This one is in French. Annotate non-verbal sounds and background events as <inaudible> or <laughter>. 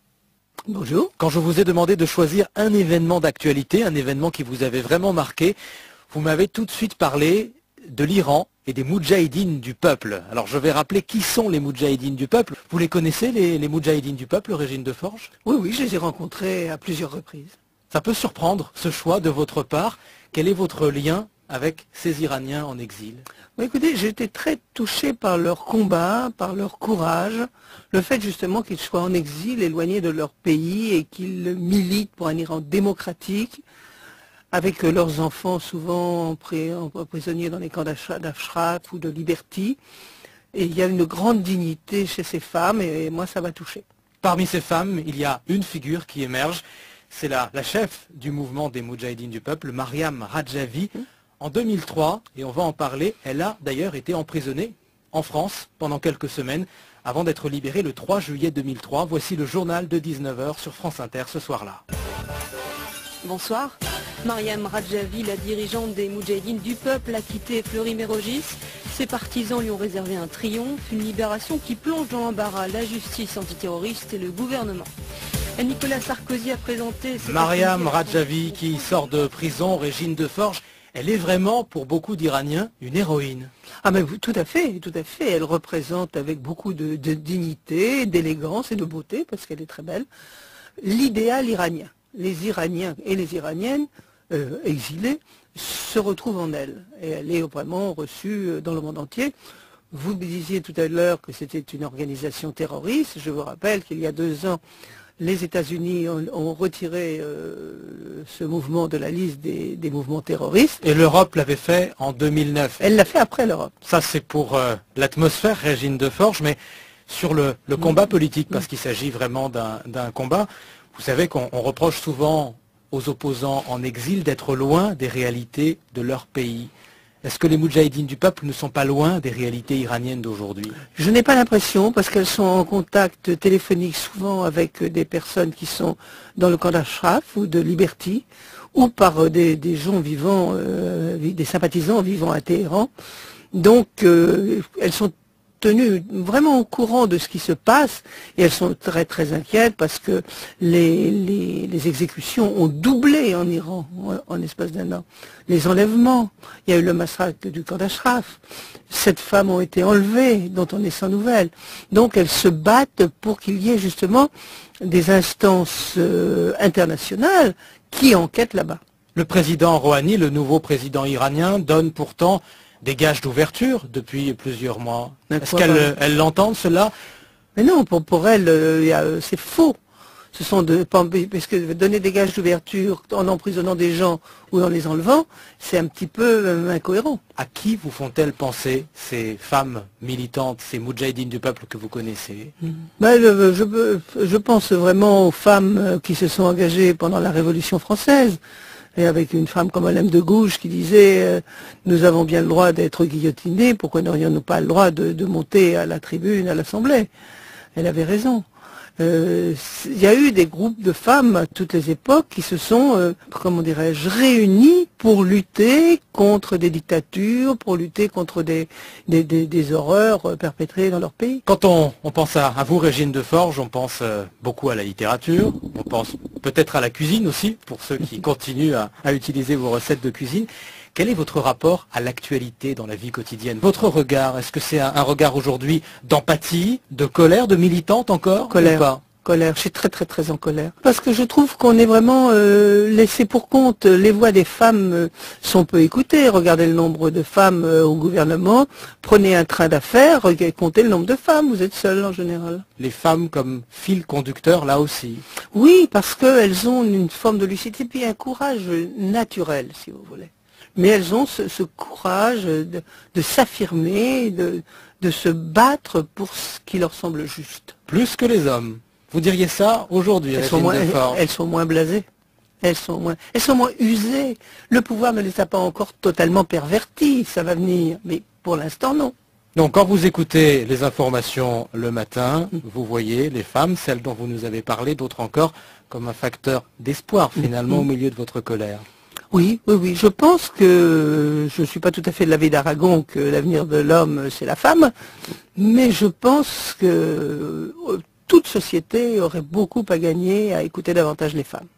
Bonjour. Quand je vous ai demandé de choisir un événement d'actualité, un événement qui vous avait vraiment marqué, vous m'avez tout de suite parlé de l'Iran et des Moudjahidines du peuple. Alors je vais rappeler qui sont les Moudjahidines du peuple. Vous les connaissez, les, les Moudjahidines du peuple, Régime de Deforge Oui, oui, je les ai rencontrés à plusieurs reprises. Ça peut surprendre ce choix de votre part. Quel est votre lien avec ces Iraniens en exil écoutez, j'ai été très touché par leur combat, par leur courage, le fait justement qu'ils soient en exil, éloignés de leur pays et qu'ils militent pour un Iran démocratique, avec leurs enfants souvent emprisonnés dans les camps d'Ash- d'Ashraf ou de Liberty. Et il y a une grande dignité chez ces femmes et moi ça m'a touché. Parmi ces femmes, il y a une figure qui émerge. C'est la, la chef du mouvement des Moudjahidines du peuple, Mariam Rajavi. En 2003, et on va en parler, elle a d'ailleurs été emprisonnée en France pendant quelques semaines avant d'être libérée le 3 juillet 2003. Voici le journal de 19h sur France Inter ce soir-là. Bonsoir. Mariam Radjavi, la dirigeante des Moudjahidines du peuple, a quitté Fleury-Mérogis. Ses partisans lui ont réservé un triomphe, une libération qui plonge dans l'embarras la justice antiterroriste et le gouvernement. Nicolas Sarkozy a présenté... Mariam Rajavi qui sort de prison, Régine de Forge, elle est vraiment pour beaucoup d'Iraniens une héroïne. Ah mais tout à fait, tout à fait. Elle représente avec beaucoup de, de dignité, d'élégance et de beauté, parce qu'elle est très belle, l'idéal iranien. Les Iraniens et les Iraniennes euh, exilés se retrouvent en elle. Et elle est vraiment reçue euh, dans le monde entier. Vous me disiez tout à l'heure que c'était une organisation terroriste. Je vous rappelle qu'il y a deux ans, les États-Unis ont, ont retiré euh, ce mouvement de la liste des, des mouvements terroristes. Et l'Europe l'avait fait en 2009. Elle l'a fait après l'Europe. Ça, c'est pour euh, l'atmosphère, Régine de Forge, mais sur le, le combat politique, parce qu'il s'agit vraiment d'un combat. Vous savez qu'on on reproche souvent aux opposants en exil d'être loin des réalités de leur pays. Est-ce que les Moudjahidines du peuple ne sont pas loin des réalités iraniennes d'aujourd'hui? Je n'ai pas l'impression, parce qu'elles sont en contact téléphonique souvent avec euh, des personnes qui sont dans le camp d'Ashraf ou de Liberty, ou par euh, des, gens vivant, euh, des sympathisants vivant à Téhéran. Donc, euh, elles sont tenues vraiment au courant de ce qui se passe et elles sont très très inquiètes parce que les, les, exécutions ont doublé en Iran en, espace d'un an. Les enlèvements, il y a eu le massacre du camp d'Ashraf. Sept femmes ont été enlevées dont on est sans nouvelles. Donc elles se battent pour qu'il y ait justement des instances euh, internationales qui enquêtent là-bas. Le président Rouhani, le nouveau président iranien, donne pourtant des gages d'ouverture depuis plusieurs mois. Est-ce qu'elle l'entend cela? Mais non, pour, pour elle, euh, euh, c'est faux. Ce sont de, parce que donner des gages d'ouverture en emprisonnant des gens ou en les enlevant, c'est un petit peu incohérent. À qui vous font-elles penser ces femmes militantes, ces moudjahidines du peuple que vous connaissez? Ben, je, je pense vraiment aux femmes qui se sont engagées pendant la Révolution française et avec une femme comme Madame de Gouges qui disait euh, nous avons bien le droit d'être guillotinés, pourquoi n'aurions-nous pas le droit de monter à la tribune, à l'Assemblée? Elle avait raison. Euh, il y a eu des groupes de femmes à toutes les époques qui se sont, euh, comment dirais-je, réunis pour lutter contre des dictatures, pour lutter contre des, horreurs euh, perpétrées dans leur pays. Quand on, pense à, vous, Régine de Forge, on pense beaucoup à la littérature, on pense peut-être à la cuisine aussi, pour ceux qui <laughs> continuent à utiliser vos recettes de cuisine. Quel est votre rapport à l'actualité dans la vie quotidienne Votre regard, est-ce que c'est un, regard aujourd'hui d'empathie, de colère, de militante encore Colère. colère, je suis très très très en colère. Parce que je trouve qu'on est vraiment euh, laissé pour compte. Les voix des femmes euh, sont peu écoutées. Regardez le nombre de femmes euh, au gouvernement. Prenez un train d'affaires, comptez le nombre de femmes. Vous êtes seul en général. Les femmes comme fil conducteur là aussi. Oui, parce qu'elles ont une forme de lucidité et un courage naturel, si vous voulez mais elles ont ce, courage de, s'affirmer, de, se battre pour ce qui leur semble juste. Plus que les hommes. Vous diriez ça aujourd'hui elles, sont moins, elles sont moins blasées. Elles sont moins, elles sont moins usées. Le pouvoir ne les a pas encore totalement perverties. Ça va venir, mais pour l'instant, non. Donc quand vous écoutez les informations le matin, vous voyez les femmes, celles dont vous nous avez parlé, d'autres encore, comme un facteur d'espoir finalement au milieu de votre colère. Oui, oui, oui. Je pense que je ne suis pas tout à fait de l'avis d'Aragon que l'avenir de l'homme, c'est la femme, mais je pense que euh, toute société aurait beaucoup à gagner à écouter davantage les femmes.